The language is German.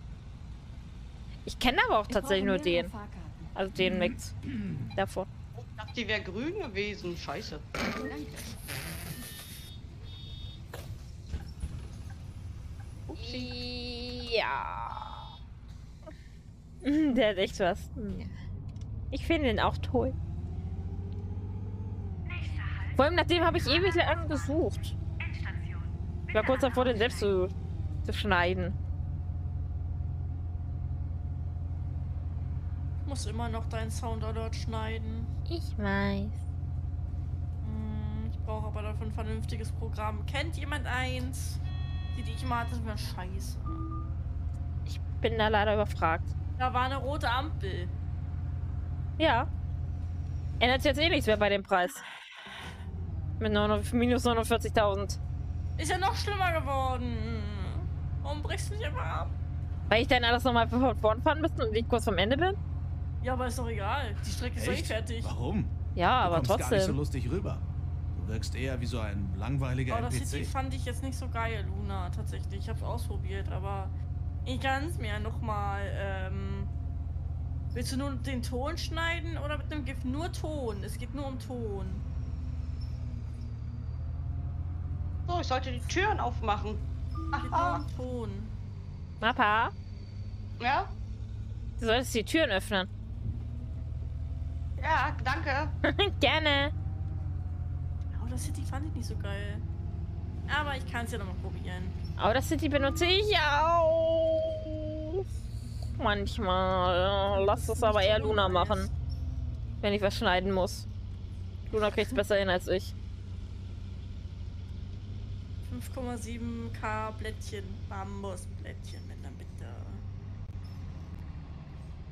Ich kenne aber auch Ich tatsächlich nur den. Fahrkarten. Also den Mix. Davor. Ich dachte, die wäre grün gewesen. Scheiße. Danke. Ja. Der hat echt was. Ich finde ihn auch toll. Vor allem nach dem habe ich ewig lang gesucht. Ich war kurz davor, den selbst zu, zu schneiden. Ich muss immer noch deinen Sound Alert schneiden. Ich weiß. Hm, Ich brauche aber dafür ein vernünftiges Programm. Kennt jemand eins? Die, die ich mal hatte, war scheiße. Ich bin da leider überfragt. Da war eine rote Ampel. Ja. Ändert sich jetzt eh nichts mehr bei dem Preis. Mit 9, minus 49.000. Ist ja noch schlimmer geworden. Warum brichst du mich einfach ab? Weil ich dann alles nochmal von vorn fahren müsste und ich kurz vom Ende bin? Ja, aber ist doch egal. Die Strecke ist doch eh Echt? fertig. Warum? Ja, du aber kommst gar nicht so trotzdem. lustig rüber. Du wirkst eher wie so ein langweiliger Aber das City NPC. fand ich jetzt nicht so geil, Luna, tatsächlich. Ich hab's ausprobiert, aber ich kann es mir nochmal. Ähm, willst du nur den Ton schneiden oder mit einem Gift? Nur Ton. Es geht nur um Ton. So, ich sollte die Türen aufmachen. Es Aha. Ton. Papa, Ja? du solltest die Türen öffnen. Ja, danke. Gerne. Aber das City fand ich nicht so geil. Aber ich kann es ja nochmal probieren. Aber das City benutze ich auch. Manchmal. Lass das aber eher Luna machen, wenn ich was schneiden muss. Luna kriegt's besser hin als ich. 5,7k Blättchen. Bambusblättchen mit einer Bitte.